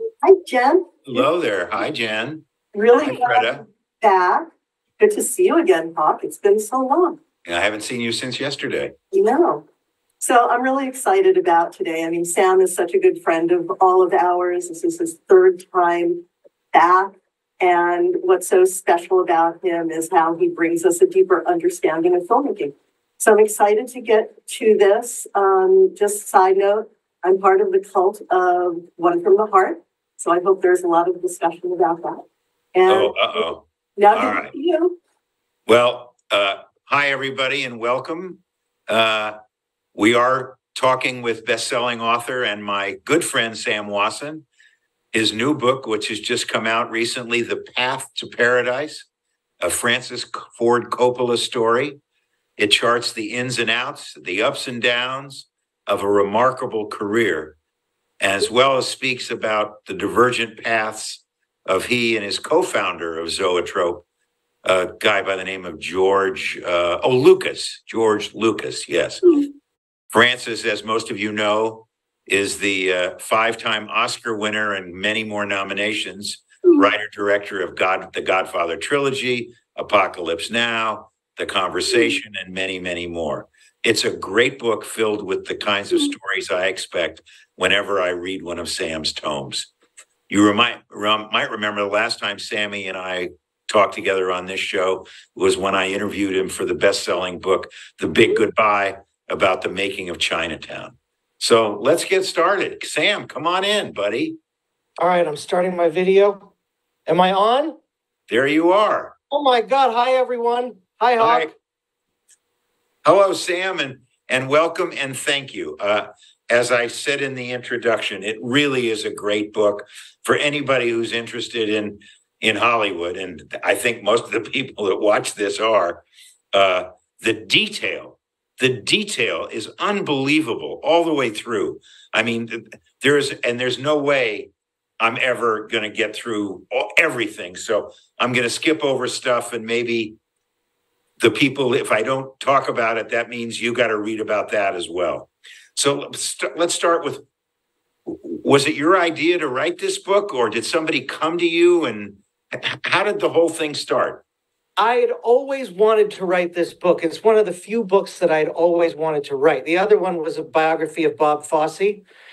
Hi, Jen. Hello there. Hi, Jen. Really Hi, glad Freda. you're back. Good to see you again, Hawk. It's been so long. I haven't seen you since yesterday. You know. So I'm really excited about today. I mean, Sam is such a good friend of all of ours. This is his third time back. And what's so special about him is how he brings us a deeper understanding of filmmaking. So I'm excited to get to this. Um, just side note, I'm part of the cult of One from the Heart. So I hope there's a lot of discussion about that. And Oh, uh-oh. now all right. you. Well, uh, hi, everybody, and welcome. Uh, we are talking with best-selling author and my good friend Sam Wasson. His new book, which has just come out recently, The Path to Paradise, a Francis Ford Coppola story. It charts the ins and outs, the ups and downs of a remarkable career, as well as speaks about the divergent paths of he and his co-founder of Zoetrope, a guy by the name of George, uh, oh, Lucas, George Lucas, yes. Francis, as most of you know, is the uh, five-time Oscar winner and many more nominations, writer director of God, the Godfather trilogy, Apocalypse Now, The Conversation, and many, many more. It's a great book filled with the kinds of stories I expect whenever I read one of Sam's tomes. You remind, rem- might remember the last time Sammy and I talked together on this show was when I interviewed him for the best-selling book, The Big Goodbye, about the making of Chinatown. So let's get started. Sam, come on in, buddy. All right, I'm starting my video. Am I on? There you are. Oh my God. Hi, everyone. Hi, Hawk. Hi. Hello, Sam, and and welcome and thank you. Uh, as I said in the introduction, it really is a great book for anybody who's interested in in Hollywood, and I think most of the people that watch this are. Uh, the detail, the detail is unbelievable all the way through. I mean, there's and there's no way I'm ever going to get through all, everything. So I'm going to skip over stuff and maybe the people, if I don't talk about it, that means you got to read about that as well. So let's start with was it your idea to write this book or did somebody come to you and how did the whole thing start? I had always wanted to write this book. It's one of the few books that I'd always wanted to write. The other one was a biography of Bob Fosse.